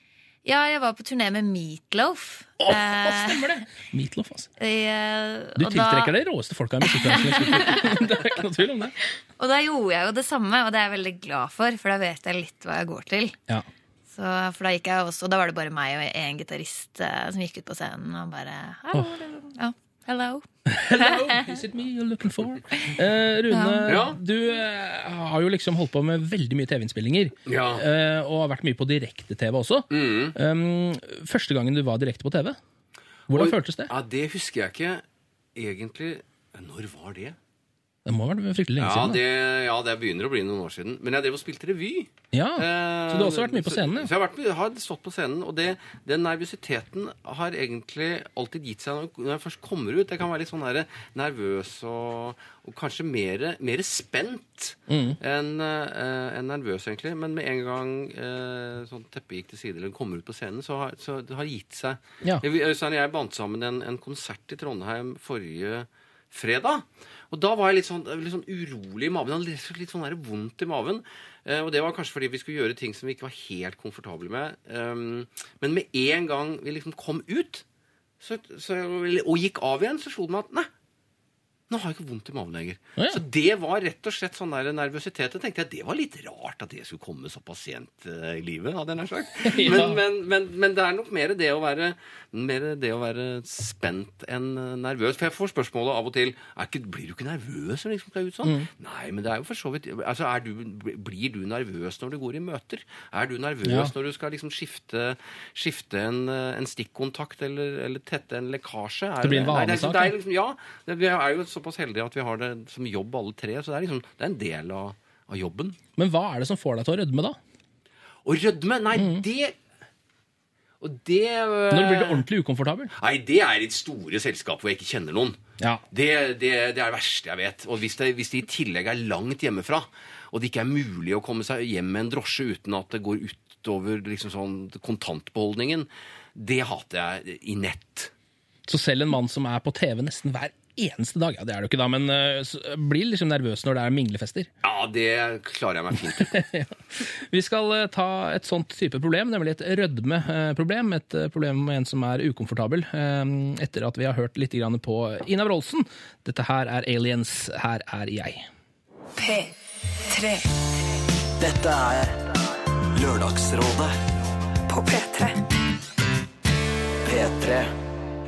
Ja, jeg var på turné med Meatloaf. Åh, Eh, stemmer det! Meatloaf, altså. i, eh, Du tiltrekker deg de råeste folka i musikkbransjen. Det er ikke noe tvil om det. Og da gjorde jeg jo det samme, og det er jeg veldig glad for, for da vet jeg litt hva jeg går til. Ja. Så, for da gikk jeg også, og da var det bare meg og en gitarist eh, som gikk ut på scenen og bare Hallo. Ja, hello. Hello, is it me you're looking for? Eh, Rune, Ja. du eh, har jo liksom holdt på med veldig mye TV-innspillinger. Ja. eh, og har vært mye på direkte-TV også. Mm. Um, første gangen du var direkte på TV, hvordan Oi, føltes det? Ja, Det husker jeg ikke egentlig. Når var det? Det må ha vært fryktelig lenge Ja siden. det, ja, det begynner å bli noen år siden. Men jeg drev og spilte revy. Ja, Eh, Så du har også vært mye på scenen? Så, så jeg har, vært, har stått på scenen, og det, den nervøsiteten har egentlig alltid gitt seg når- jeg først kommer ut. Jeg kan være litt sånn her, nervøs og, og kanskje mer, mer spent Mm. enn eh, enn nervøs, egentlig. Men med en gang eh, sånn teppet gikk til side, eller kommer ut på scenen, så har, så det har gitt seg. Ja. Jeg, jeg bandt sammen en, en konsert i Trondheim forrige fredag. Og da var jeg litt sånn, litt sånn urolig i maven. Hadde litt sånn vondt i maven. Eh, og det var kanskje fordi vi skulle gjøre ting som vi ikke var helt komfortable med. Um, men med en gang vi liksom kom ut så, så, og gikk av igjen, så slo det meg at nei, nå har jeg ikke vondt i magen lenger. Ja, ja. Så det var rett og slett sånn der nervøsitet. Jeg tenkte at Det var litt rart at det skulle komme såpass sent eh, i livet. hadde jeg nær sagt. Men, men, men, men det er nok mer det å være, mer det å være spent enn nervøs. For jeg får spørsmålet av og til ikke, Blir du ikke nervøs når du liksom skal ut sånn. Nei, men det er jo for så vidt altså, du, Blir du nervøs når du går i møter? Er du nervøs Ja. når du skal liksom skifte, skifte en, eh, en stikkontakt eller, eller tette en lekkasje? Er Det blir en vanesak, ja. liksom, ja, det, er jo såpass heldige at vi har det som jobb alle tre. Så det er liksom, det er en del av, av jobben. Men hva er det som får deg til å rødme, da? Å rødme, nei, det Og det øh, Når blir du ordentlig ukomfortabel? Nei, det er i store selskap hvor jeg ikke kjenner noen. Ja. Det, det, det er det verste jeg vet. Og hvis det, hvis det i tillegg er langt hjemmefra, og det ikke er mulig å komme seg hjem med en drosje uten at det går utover liksom sånn kontantbeholdningen, det hater jeg i nett. Så selv en mann som er på TV nesten hver eneste dag, ja det er det jo ikke da, men uh, så blir liksom nervøs når det er minglefester. Ja, det klarer jeg meg fint til. Vi skal uh, ta et sånt type problem, nemlig et rødmeproblem. Et eh, problem med en som er ukomfortabel, etter at vi har hørt litt grann på Ina Wroldsen. Dette her er Aliens, her er jeg. P3 Dette er Lørdagsrådet på P3. P3.